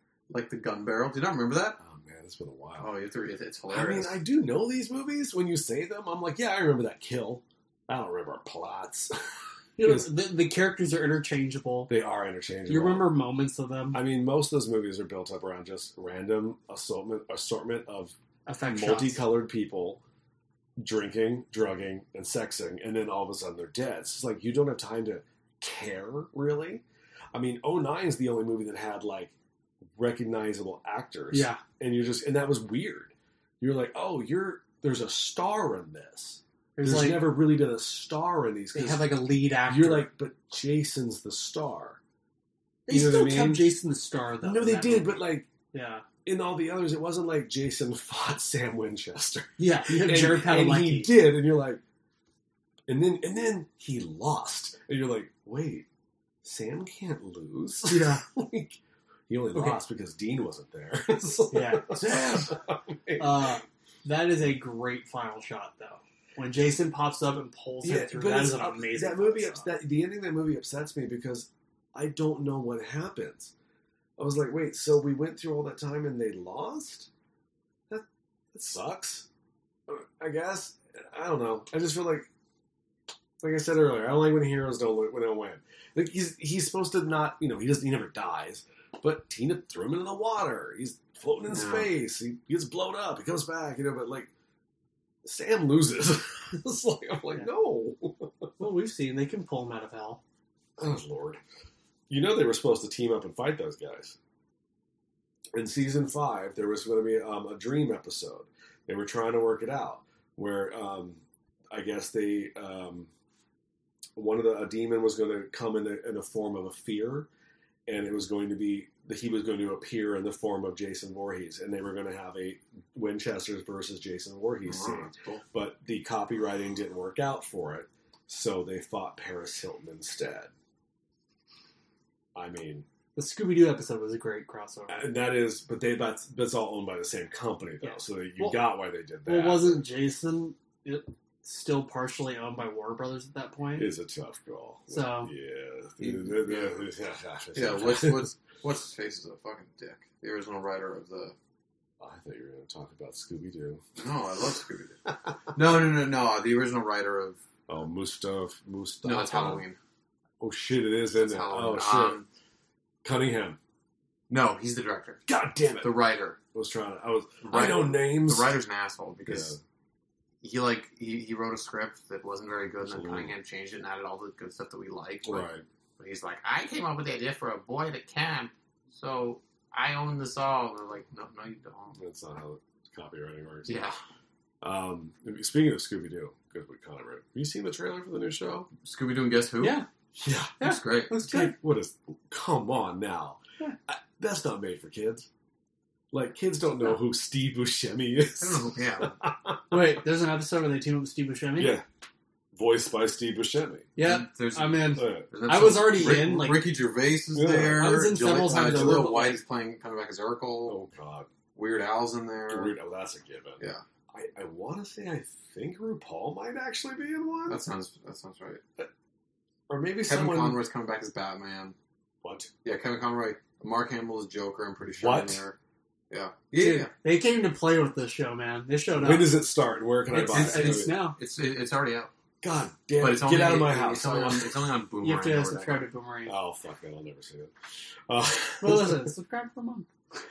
like the gun barrel. Do you not remember that? Oh man, it's been a while. Oh, you have to. It, it's I mean, hilarious. I do know these movies. When you say them, I'm like, yeah, I remember that kill. I don't remember plots. You know, Yes. the, the characters are interchangeable. they are interchangeable. You remember moments of them. I mean, most of those movies are built up around just random assortment assortment of Effect shots. multicolored people drinking, drugging, and sexing, and then all of a sudden they're dead. So it's like you don't have time to care, really. I mean, 09 is the only movie that had like recognizable actors. Yeah, And you're just, and that was weird. You're like, oh, you're, there's a star in this. there's, there's like never really been a star in these. they 'cause had like a lead actor. you're like, but Jason's the star. they you know still what I mean? kept Jason the star though. no, in they that did, movie. but like yeah, in all the others, it wasn't like Jason fought Sam Winchester. yeah. You have and, Jared and he Padalecki. did, and you're like, and then and then he lost, and you're like, wait, Sam can't lose. Yeah, like, he only Okay. lost because Dean wasn't there. So- yeah. Uh, that is a great final shot though. When Jason pops up and pulls Yeah, him through, but that it's- is an amazing. That final movie, shot. ups- that, the ending of that movie upsets me because I don't know what happens. I was like, wait, so we went through all that time and they lost? That that sucks. I guess I don't know. I just feel like, like I said earlier, I don't like when heroes don't win- when they don't win. Like he's he's supposed to not, you know, he doesn't he never dies. But Tina threw him into the water. He's floating in Yeah. space. He gets blown up. He comes back, you know. But like, Sam loses. it's like I'm like, Yeah. no. Well, we've seen they can pull him out of hell. Oh Lord! You know they were supposed to team up and fight those guys. In season five, there was going to be um, a dream episode. They were trying to work it out where um, I guess they um, one of the a demon was going to come in a, in a form of a fear, and it was going to be that he was going to appear in the form of Jason Voorhees, and they were going to have a Winchester's versus Jason Voorhees Oh, scene that's cool. but the copywriting didn't work out for it, so they fought Paris Hilton instead. I mean, The Scooby Doo episode was a great crossover. and that is, but they that's that's all owned by the same company though, Yeah. so you Well- got why they did that. well, wasn't Jason it, still partially owned by Warner Brothers at that point? It's a tough call. So- yeah, Yeah, what's what's what's his face is a fucking dick. The original writer of the I thought you were going to talk about Scooby Doo. no, I love Scooby Doo. No, no, no, no. The original writer of Oh, Mustaf, Mustaf. no, it's Halloween. Oh shit, it is, isn't It's Um, it? Halloween. Oh shit, Um, Cunningham. No, he's the director, God damn it! the writer. I was trying. To, I was. The I writer. know The names. writer's an asshole because he like he, he wrote a script that wasn't very good, and then Absolutely. Cunningham changed it and added all the good stuff that we liked. But, Right. but he's like, I came up with the idea for a boy to camp, so I own this all. And they're like, No, no, you don't. That's not how copywriting works. Yeah, Um, speaking of Scooby Doo, good with Connor. Have you seen the trailer for the new show? Scooby Doo and Guess Who? Yeah. Yeah. that's great. Looks Dude, good. What is? Come on now. Yeah. I- that's not made for kids. Like kids don't know No. who Steve Buscemi I is. don't know who yeah. Oh, Wait, there's an episode where they team up with Steve Buscemi. yeah. Voiced by Steve Buscemi. yeah, There's, I'm in. Uh, there's an I was episode- already Rick- in, like- Ricky Gervais is Yeah. there. I was in several Gillette- times Uh, a Jaleel little bit. White is playing coming back as Urkel. oh God. Weird Al's in there. Weird. Oh, that's a given. Yeah. I, I want to say I think RuPaul might actually be in one, That sounds that sounds right. or maybe Kevin someone. Conroy's coming back as Batman. What? Yeah, Kevin Conroy. Mark Hamill is Joker. I'm pretty sure. What? In there. Yeah. Yeah. Dude, yeah. they came to play with this show, man. They showed up. When does it start? and Where can it's, I buy it's, it? it's now. It's it, it's already out, God damn! but it. it's Get only, out of my it- house. It's only on, it's only on Boomerang. You have or to whatever. subscribe to Boomerang. Oh fuck it! I'll never see it. Uh, Well, listen, subscribe for a month.